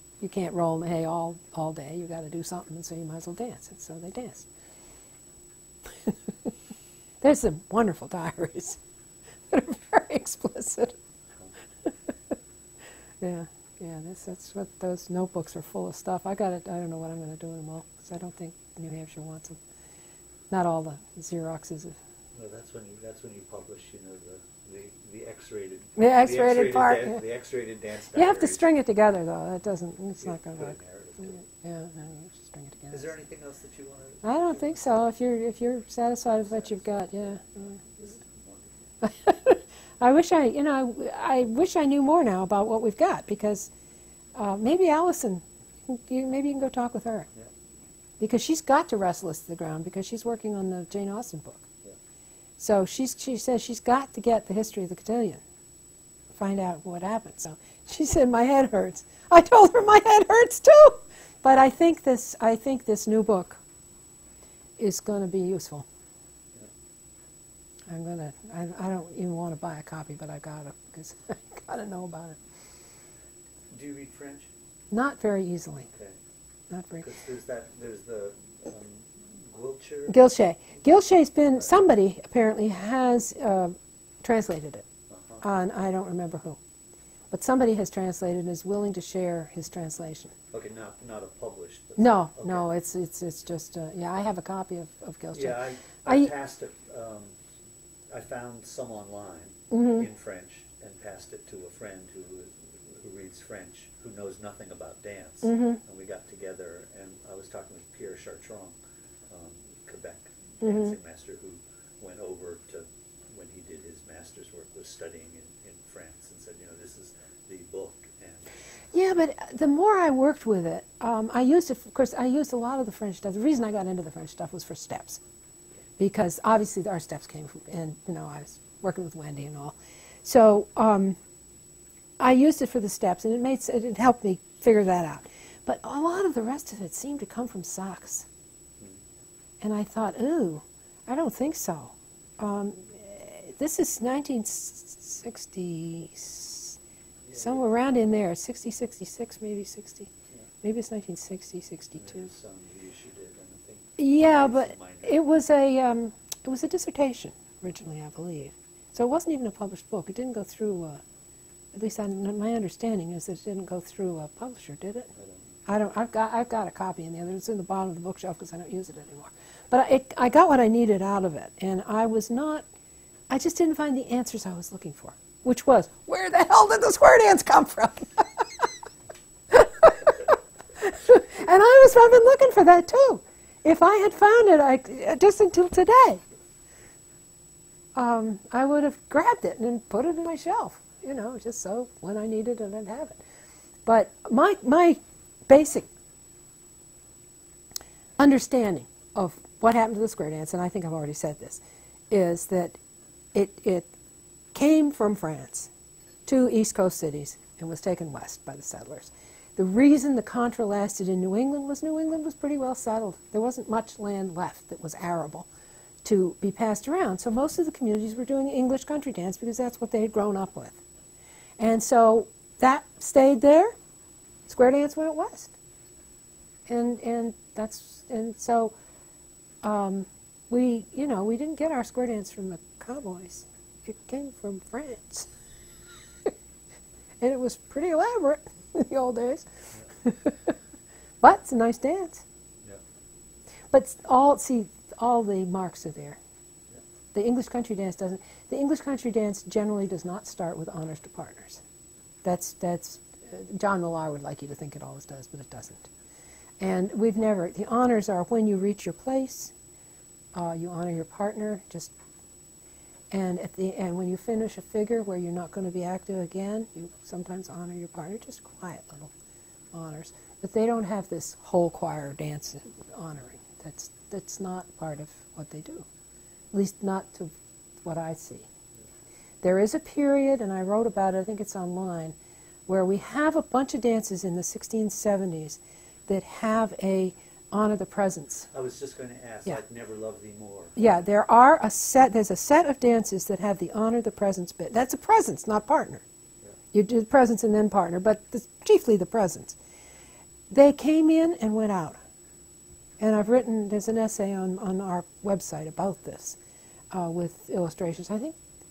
you can't roll in the hay all all day. You got to do something, and so you might as well dance. And so they dance. There's some wonderful diaries that are very explicit. yeah, yeah. This, that's what those notebooks are full of stuff. I got it. I don't know what I'm going to do with them all because I don't think New Hampshire wants them. Not all the Xeroxes of Well, that's when you, that's when you publish, you know, the, the, the X-rated. The X-rated part, dan- yeah. The X-rated dance You have to string it together, though. That doesn't. It's Yeah, not going to work. narrative. Yeah, no, you string it together. Is there anything else that you wanted? I don't think so. If you're if you're satisfied with what you've got, yeah. This. I wish I, you know, I, I wish I knew more now about what we've got because uh, maybe Allison, you, maybe you can go talk with her Yeah. because she's got to wrestle us to the ground because she's working on the Jane Austen book. So she's she says she's got to get the history of the cotillion, find out what happened. So she said my head hurts. I told her my head hurts too, but I think this I think this new book is going to be useful. I'm gonna. I, I don't even want to buy a copy, but I gotta because I gotta know about it. Do you read French? Not very easily. Okay. Not very. Because there's that, there's the um. Guilcher. Guilcher's been somebody apparently has uh, translated it. Uh-huh. On I don't remember who, but somebody has translated and is willing to share his translation. Okay, not, not a published. No, okay. no, it's it's it's just uh, yeah. I have a copy of of Gilshay. Yeah, I, I I- passed it, um, I found some online Mhm. in French and passed it to a friend who, who reads French, who knows nothing about dance. Mhm. And we got together and I was talking with Pierre Chartrand, um, Quebec Mhm. dancing master, who went over to, when he did his master's work, was studying in, in France and said, you know, this is the book and Yeah, but the more I worked with it, um, I used it. Of course, I used a lot of the French stuff. The reason I got into the French stuff was for steps, because obviously our steps came from, and you know, I was working with Wendy and all. So um, I used it for the steps, and it made it helped me figure that out. But a lot of the rest of it seemed to come from Sachs, and I thought, ooh, I don't think so. Um, this is 1960. Somewhere around in there, 60, 66, maybe 60. Yeah. Maybe it's 1960, 62. there's some reissued it and I think. Yeah, but it was a um, it was a dissertation originally, I believe. So it wasn't even a published book. It didn't go through. Uh, at least I, my understanding is that it didn't go through a publisher, did it? I don't. I don't I've got. I've got a copy in the other. It's in the bottom of the bookshelf because I don't use it anymore. But I, it, I got what I needed out of it, and I was not. I just didn't find the answers I was looking for, which was where the hell did the square dance come from? and I was. I've been looking for that too. If I had found it, I just until today, um, I would have grabbed it and put it in my shelf. You know, just so when I needed it, I'd have it. But my my basic understanding of what happened to the square dance, and I think I've already said this, is that it it came from France to East Coast cities and was taken west by the settlers. The reason the contra lasted in New England was New England was pretty well settled. There wasn't much land left that was arable to be passed around. So most of the communities were doing English country dance because that's what they had grown up with. And so that stayed there. Square dance went west. And and that's and so um, we you know we didn't get our square dance from the cowboys. It came from France, and it was pretty elaborate in the old days. but it's a nice dance. Yeah. But all see all the marks are there. Yeah. The English country dance doesn't. The English country dance generally does not start with honors to partners. That's that's uh, John Millar would like you to think it always does, but it doesn't. And we've never. The honors are when you reach your place. Uh, you honor your partner. Just and at the and when you finish a figure where you're not going to be active again, you sometimes honor your partner. Just quiet little honors, but they don't have this whole choir dance honoring. That's that's not part of what they do, at least not to what I see. There is a period, and I wrote about it. I think it's online, where we have a bunch of dances in the 1670s that have a honor the presence. I was just going to ask, Yeah. like Never Love Thee More. Yeah, there are a set. There's a set of dances that have the honor the presence bit. That's a presence, not partner. Yeah. You do the presence and then partner, but the, chiefly the presence. They came in and went out, and I've written. There's an essay on on our website about this, uh, with illustrations. I think